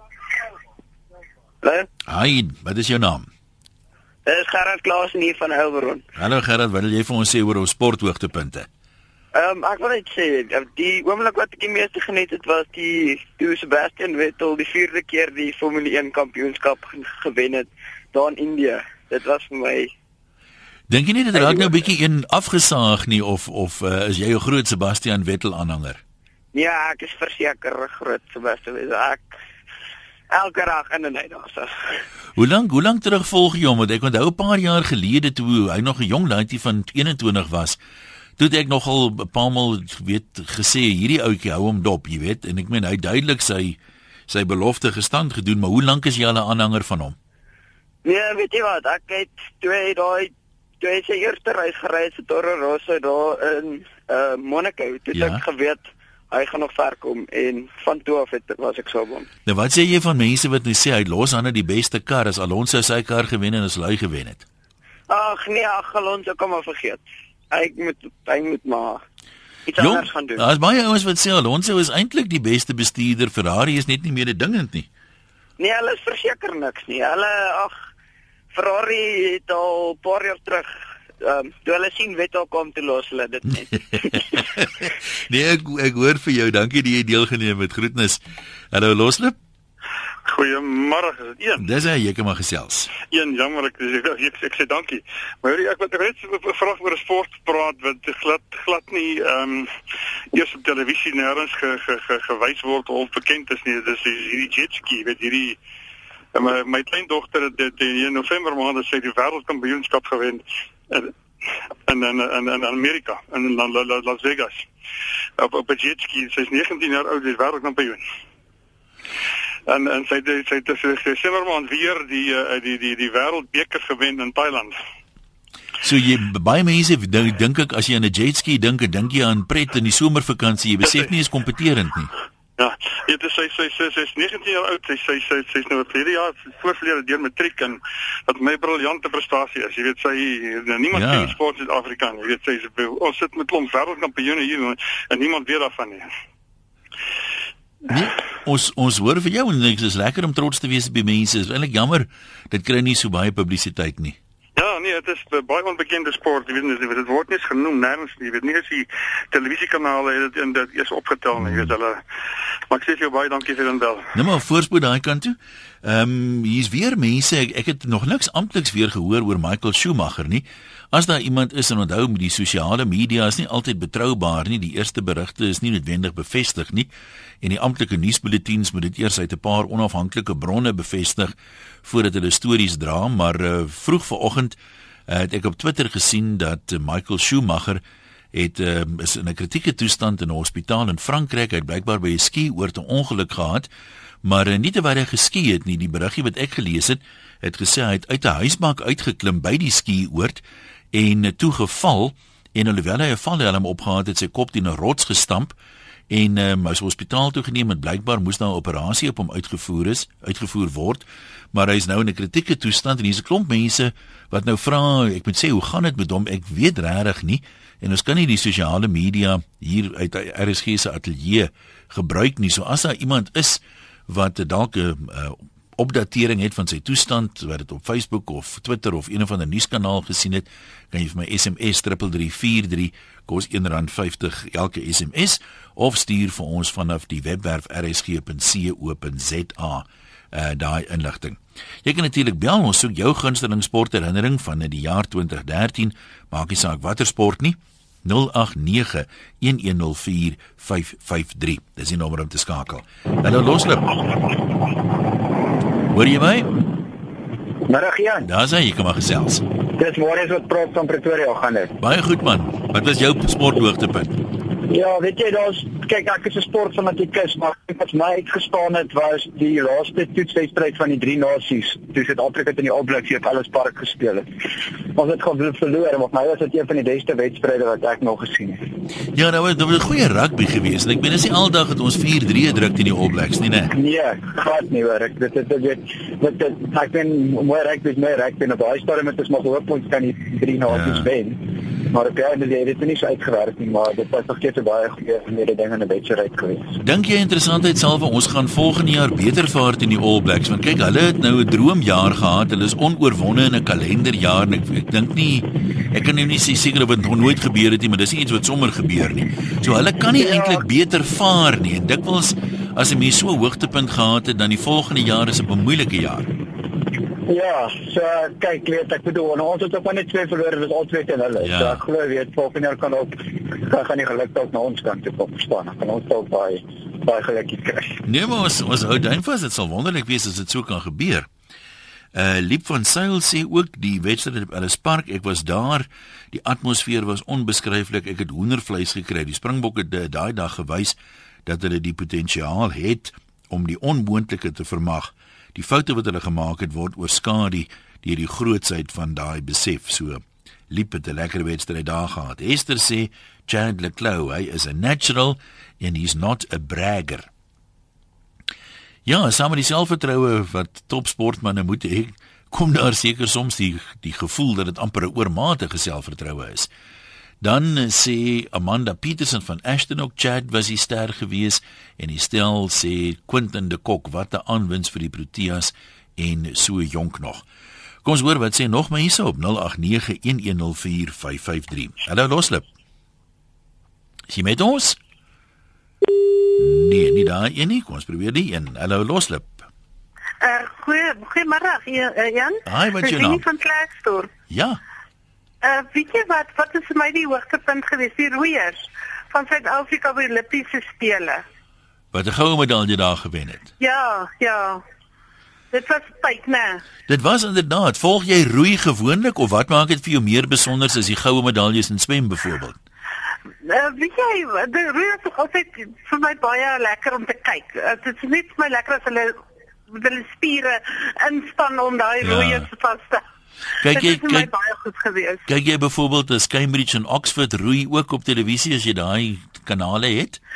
Hallo. Hi, wat is jou naam? Dit is Gerard Klaasen hier van Oudtshoorn. Hallo Gerard, wat wil jy vir ons sê oor ons sporthoogtepunte? Ehm um, ek wil net sê die oomblik wat ek die meeste geniet het was die toe Sebastian Vettel die vierde keer die Formule 1 kampioenskap gewen het daar in Indië. Dit was vir my Dink jy nie dit raak nou 'n bietjie een afgesaag nie of of uh, is jy 'n groot Sebastian Vettel aanhanger? Ja, ek is verseker groot Sebastian Vettel. Ek elke dag in en uit daarso. Hoe lank hoe lank terug volg jy hom? Want ek onthou 'n paar jaar gelede toe hy nog 'n jong laaitjie van 21 was toe ek nogal 'n paar maal weet gesê hierdie ouetjie hou hom dop, jy weet, en ek meen hy duidelik sy sy belofte gestand gedoen, maar hoe lank is jy al 'n aanhanger van hom? Nee, weet jy wat, ek het twee daai twee se eerste reis gery se Toro Rosso daar in uh Monaco, toe ja? ek geweet hy gaan nog ver kom en van toe af het was ek so bom. Nou wat sê jy van mense wat net sê hy los aan die beste kar as Alonso sy kar gewen en as hy gewen het? Ag nee, ag Alonso kom maar vergeet hy moet hy moet maar iets Jong, anders gaan doen. Daar's baie ouens wat sê Alonso is eintlik die beste bestuurder. Ferrari is net nie meer dingend nie. Nee, hulle is verseker niks nie. Hulle ag Ferrari het al 'n paar jaar terug ehm um, toe hulle sien Vettel kom te los hulle dit net. nee, ek ek hoor vir jou. Dankie dat jy deelgeneem het. Groetnis. Hallo Loslip. Goeiemôre, is dit een? Dis hy, jy kan maar gesels. Een, jammer ek ek, ek, ek, ek sê dankie. Maar ek wil net vra oor 'n sport praat wat glad glad nie ehm um, eers op televisie nêrens ge, ge, ge, gewys word of bekend is nie. Dis hierdie jet ski, weet hierdie my my kleindogter het dit in November maand sy die wêreldkampioenskap gewen in in in in, in Amerika in Las Vegas. Op op 'n jet ski, sy's 19 jaar oud, sy is wêreldkampioen en en sy het sy het sy Simmerman weer die uh, die die die wêreldbeker gewen in Thailand. So jy baie mense dink dink ek as jy aan 'n jet ski dink, dink jy aan pret in die somervakansie. Jy besef nie is kompeterend nie. Ja, dit is sy sy sy sy is 19 jaar oud. Sy sy sy sy's nou verlede jaar voorverlede deur matriek en wat my briljante prestasie is. Jy weet sy nou, niemand Ja. ken sport in Suid-Afrika nie. Jy weet sy is ons sit met klomp wêreldkampioene hier en niemand weet daarvan nie. Nee, ons ons hoor vir jou en dit is lekker om trots te wees op die mense. Dit is eintlik jammer dit kry nie so baie publisiteit nie. Nee, dit is 'n baie onbekende sport. Jy weet nie, dit word nie eens genoem nêrens nie. Jy weet nie as die televisiekanale dit in dit eers opgetel nie. Jy weet hulle Maar ek sê vir jou baie dankie vir dan bel. Nou maar voorspoed daai kant toe. Ehm um, hier's weer mense ek, ek het nog niks amptliks weer gehoor oor Michael Schumacher nie. As daar iemand is en onthou met die sosiale media is nie altyd betroubaar nie. Die eerste berigte is nie noodwendig bevestig nie en die amptelike nuusbulletins moet dit eers uit 'n paar onafhanklike bronne bevestig voordat hulle stories dra, maar uh, vroeg vanoggend uh, het ek op Twitter gesien dat uh, Michael Schumacher het uh, is in 'n kritieke toestand in 'n hospitaal in Frankryk. Hy het blykbaar by 'n skioord 'n ongeluk gehad, maar uh, nie terwyl hy geski het nie. Die beriggie wat ek gelees het, het gesê hy het uit 'n huisbank uitgeklim by die skioord en uh, toe geval en alhoewel hy 'n valhelm opgehad het, sy kop teen 'n rots gestamp en um, hy is hospitaal toe geneem en blykbaar moes daar 'n operasie op hom uitgevoer is, uitgevoer word, maar hy is nou in 'n kritieke toestand en hier's 'n klomp mense wat nou vra, ek moet sê, hoe gaan dit met hom? Ek weet regtig nie en ons kan nie die sosiale media hier uit RSG se ateljee gebruik nie. So as daar iemand is wat dalk 'n uh, opdatering het van sy toestand, wat dit op Facebook of Twitter of een of ander nuuskanaal gesien het, kan jy vir my SMS 3343 kos R1.50 elke SMS of stuur vir ons vanaf die webwerf rsg.co.za uh daai inligting. Jy kan natuurlik bel ons soek jou gunsteling sportherinnering van die jaar 2013, maak nie saak watter sport nie. 0891104553. Dis die nommer om te skakel. Hallo loslip. Hoor jy my? Middag Jan. Daar's hy, kom maar gesels. Dis môre wat praat van Pretoria gaan dit. Baie goed man. Wat was jou sporthoogtepunt? Ja, weet jy daar's kyk ek is 'n sportfanatikus, maar wat my uitgestaan het was die laaste toetswedstryd van die drie nasies. Toe Suid-Afrika teen die All Blacks hier op Ellis Park gespeel het. Ons het gewoon verloor, maar my was dit een van die beste wedstryde wat ek nog gesien het. Ja, nou dit was 'n goeie rugby geweest. Ek bedoel, dis nie aldag dat ons 4-3 druk teen die All Blacks nie, né? Nee, glad nie hoor. Ek dit dit dit dit dit ek ben mooi rugby is mooi rugby en op daai stadium het ons maar gehoop ons kan die drie nasies Ja. wen. Maar op die einde het dit nie so uitgewerk nie, maar dit was nog steeds 'n baie goeie mededing en 'n wedstryd geweest. Dink jy interessantheid sal vir ons gaan volgende jaar beter vaar teen die All Blacks want kyk, hulle het nou 'n droomjaar gehad. Hulle is onoorwonde in 'n kalenderjaar en ek ek dink nie ek kan nou nie sê seker of dit nog nooit gebeur het nie, maar dis iets wat sommer gebeur nie. So hulle kan nie Ja. eintlik beter vaar nie. En dikwels as 'n mens so 'n hoogtepunt gehad het, dan die volgende jaar is 'n bemoeilike jaar. Ja, so kyk, weet ek bedoel, nou, ons het op net twee verloor, dit is al twee teen hulle. Ja. So ek glo weet volgende jaar kan ook kan gaan die geluk dalk na ons kant toe kom staan. Dan kan ons dalk baie baie geluk kry. Nee, maar ons ons hou duim vas, dit sal wonderlik wees as dit so kan gebeur. Uh Liep van Sail sê ook die wedstryd op Ellis Park, ek was daar. Die atmosfeer was onbeskryflik. Ek het hoendervleis gekry. Die Springbokke het da- daai dag gewys dat hulle die potensiaal het om die onmoontlike te vermag. Die foute wat hulle gemaak het word oorskadu deur die grootsheid van daai besef. So Liep het 'n lekker wedstryd daar gehad. Esther sê Chad Leclerc, hy is a natural and he's not a bragger. Ja, saam met die selfvertroue wat topsportmense moet hê, kom daar seker soms die die gevoel dat dit amper 'n oormatige selfvertroue is. Dan sê Amanda Petersen van Ashton ook Chad was hy ster gewees en die stel sê Quentin de Kok wat 'n aanwins vir die Proteas en so jonk nog. Kom ons hoor wat sê nog maar hierso op 0891104553. Hallo Loslip. Is jy met ons? Nee, nie daai een nie. Kom ons probeer die een. Hallo Loslip. Uh, goeie, goeiemiddag, Jan-. Hi, wat Virginie naam? van Klerksdorp. Ja. Uh, weet jy wat, wat is vir my die hoogtepunt geweest? Die roeiers van Suid-Afrika by die Olympiese spele. Wat 'n goue medalje daar gewen het. Ja, ja. Dit was tyd, né? Dit was inderdaad. Volg jy roei gewoonlik of wat maak dit vir jou meer besonder as die goue medaljes in swem byvoorbeeld? Uh, weet jy, die roeiers is altyd vir my baie lekker om te kyk. Uh, dit is net vir my lekker as hulle hulle spiere inspann om daai Ja. roeiers vas te Kyk jy kyk, baie goed gewees. kyk jy byvoorbeeld as Cambridge en Oxford roei ook op televisie as jy daai kanale het?